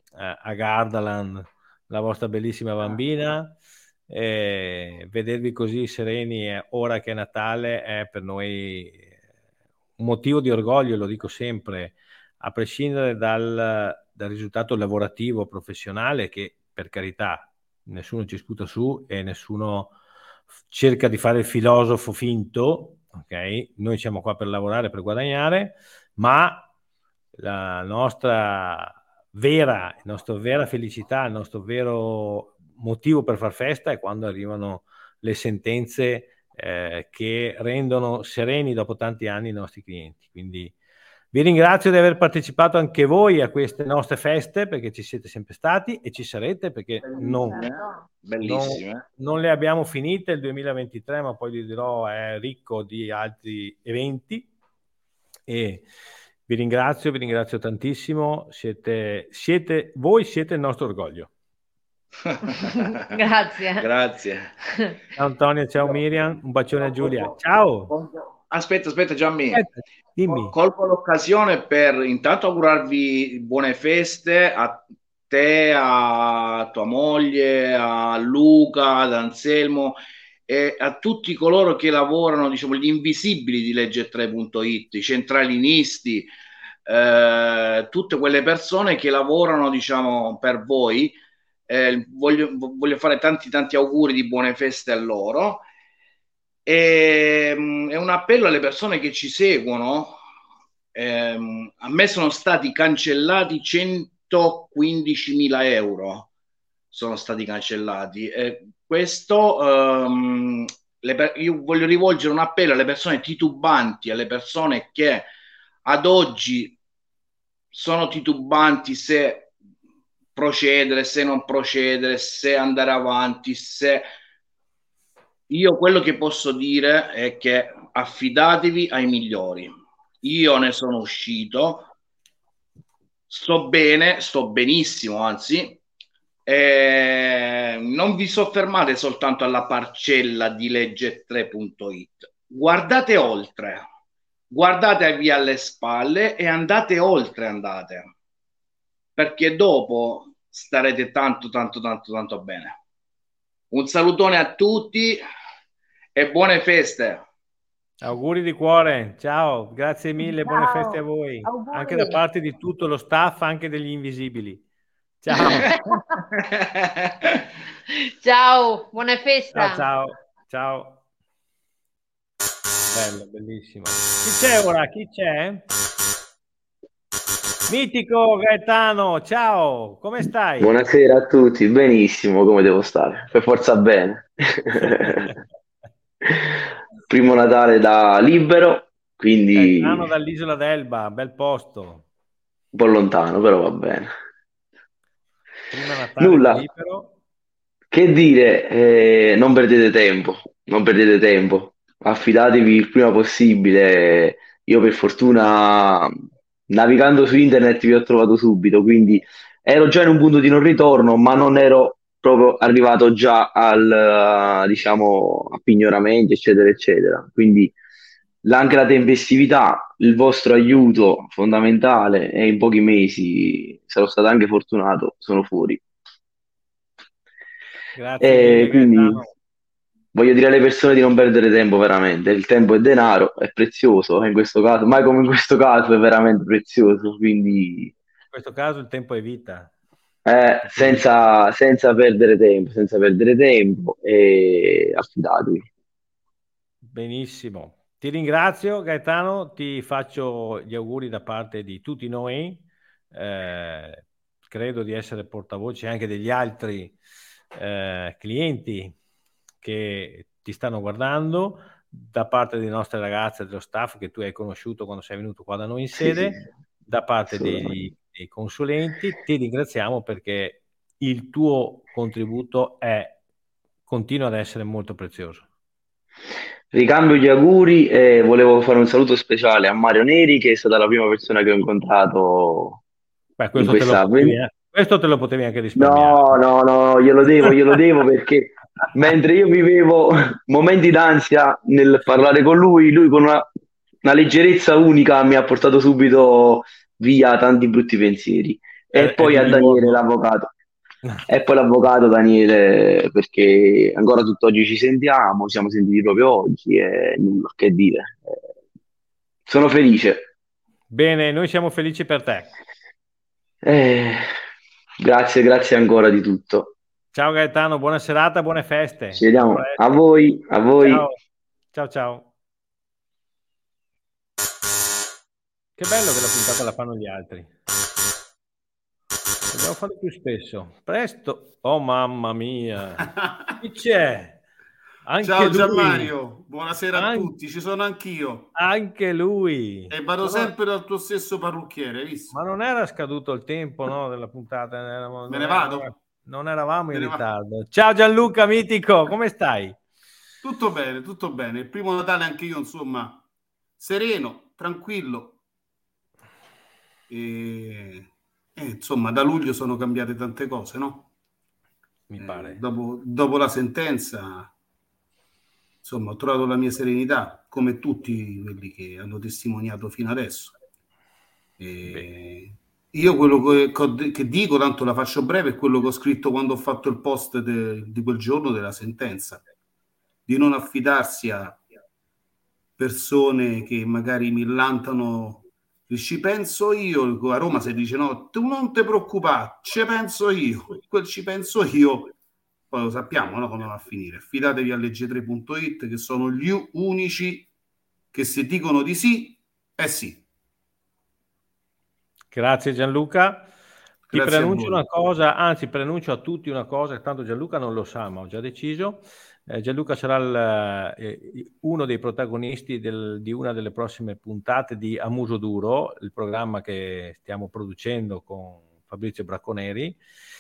eh, a Gardaland la vostra bellissima bambina. E vedervi così sereni ora che è Natale è per noi un motivo di orgoglio, lo dico sempre, a prescindere dal, dal risultato lavorativo, professionale, che per carità nessuno ci sputa su e nessuno cerca di fare il filosofo finto, ok? Noi siamo qua per lavorare, per guadagnare, ma la nostra vera, la nostra vera felicità, il nostro vero motivo per far festa è quando arrivano le sentenze eh, che rendono sereni dopo tanti anni i nostri clienti. Quindi vi ringrazio di aver partecipato anche voi a queste nostre feste perché ci siete sempre stati e ci sarete perché non, non, non, le abbiamo finite il 2023 ma poi vi dirò è ricco di altri eventi e vi ringrazio, vi ringrazio tantissimo, siete, siete, voi siete il nostro orgoglio. Grazie. Grazie. Ciao Antonio, ciao Miriam, un bacione a Giulia. Ciao. Aspetta, aspetta, Gianni. Dimmi. Colgo l'occasione per intanto augurarvi buone feste a te, a tua moglie, a Luca, ad Anselmo e a tutti coloro che lavorano, diciamo, gli invisibili di legge3.it, i centralinisti, eh, tutte quelle persone che lavorano, diciamo, per voi. Eh, voglio, voglio fare tanti tanti auguri di buone feste a loro e, um, è un appello alle persone che ci seguono. Eh, a me sono stati cancellati 115.000 euro. Sono stati cancellati. Eh, questo um, le, io voglio rivolgere un appello alle persone titubanti, alle persone che ad oggi sono titubanti se procedere, se non procedere, se andare avanti, se io quello che posso dire è che affidatevi ai migliori. Io ne sono uscito, sto bene, sto benissimo, anzi, eh, non vi soffermate soltanto alla parcella di legge 3.it, guardate oltre, guardatevi alle spalle e andate oltre, andate, perché dopo starete tanto, tanto, tanto, tanto bene. Un salutone a tutti e buone feste. Auguri di cuore, ciao, grazie mille, ciao. buone feste a voi, Auguri. anche da parte di tutto lo staff, anche degli invisibili. Ciao. ciao, buona festa. Ciao, ciao, ciao. Bello, bellissimo. Chi c'è ora? Chi c'è? Mitico Gaetano, ciao, come stai? Buonasera a tutti, benissimo, come devo stare? Per forza bene. Primo Natale da libero, quindi... Gaetano dall'isola d'Elba, bel posto. Un po' lontano, però va bene. Nulla. Che dire, eh, non perdete tempo, non perdete tempo, affidatevi il prima possibile. Io per fortuna navigando su internet vi ho trovato subito, quindi ero già in un punto di non ritorno, ma non ero proprio arrivato già al, diciamo, a pignoramenti, eccetera, eccetera. Quindi anche la tempestività, il vostro aiuto fondamentale e in pochi mesi sarò stato anche fortunato, sono fuori. Grazie. E quindi voglio dire alle persone di non perdere tempo veramente, il tempo è denaro, è prezioso, in questo caso, mai come in questo caso è veramente prezioso, quindi... In questo caso il tempo è vita. Eh, senza, senza perdere tempo, senza perdere tempo e affidatevi. Benissimo. Ti ringrazio Gaetano, ti faccio gli auguri da parte di tutti noi, eh, credo di essere portavoce anche degli altri eh, clienti che ti stanno guardando, da parte delle nostre ragazze dello staff che tu hai conosciuto quando sei venuto qua da noi in sede, Sì, da parte dei, dei consulenti, ti ringraziamo perché il tuo contributo è, continua ad essere molto prezioso. Ricambio gli auguri e volevo fare un saluto speciale a Mario Neri, che è stata la prima persona che ho incontrato Beh, questo, te potevi, questo te lo potevi anche risparmiare. No, no, no, glielo devo, glielo devo perché mentre io vivevo momenti d'ansia nel parlare con lui, lui con una, una leggerezza unica mi ha portato subito via tanti brutti pensieri. E È- poi a Daniele, l'avvocato. E poi l'avvocato Daniele, perché ancora tutt'oggi ci sentiamo, ci siamo sentiti proprio oggi e nulla che dire. Eh, Sono felice. Bene, noi siamo felici per te. Eh, grazie, grazie ancora di tutto. Ciao Gaetano, buona serata, buone feste. Ci vediamo. A presto. A voi, a voi. Ciao, ciao, ciao. Che bello che la puntata la fanno gli altri. Dobbiamo farlo più spesso. Presto. Oh mamma mia. Chi c'è? Anche Ciao. Gianmario, buonasera a An- tutti, ci sono anch'io Anche lui. e vado No, sempre dal tuo stesso parrucchiere, visto? Ma non era scaduto il tempo no, della puntata? Eravamo- Me ne vado? Non eravamo in ritardo. Ciao Gianluca Mitico, come stai? Tutto bene, tutto bene. Il primo Natale anche io, insomma, sereno, tranquillo. E, e, insomma, da luglio sono cambiate tante cose, no? Mi Eh, pare. dopo, dopo la sentenza, insomma, ho trovato la mia serenità, come tutti quelli che hanno testimoniato fino adesso. E io quello che, che dico, tanto la faccio breve, è quello che ho scritto quando ho fatto il post de- di quel giorno della sentenza, di non affidarsi a persone che magari millantano il ci penso io, a Roma si dice no, tu non ti preoccupare, ci penso io, quel ci penso io, poi lo sappiamo no, come va a finire. Fidatevi a legge3.it che sono gli unici che se dicono di sì, è sì. Grazie Gianluca. Ti preannuncio una cosa, anzi preannuncio a tutti una cosa, tanto Gianluca non lo sa, ma ho già deciso. Eh, Gianluca sarà il, eh, uno dei protagonisti del, di una delle prossime puntate di Amuso Duro, il programma che stiamo producendo con Fabrizio Bracconeri.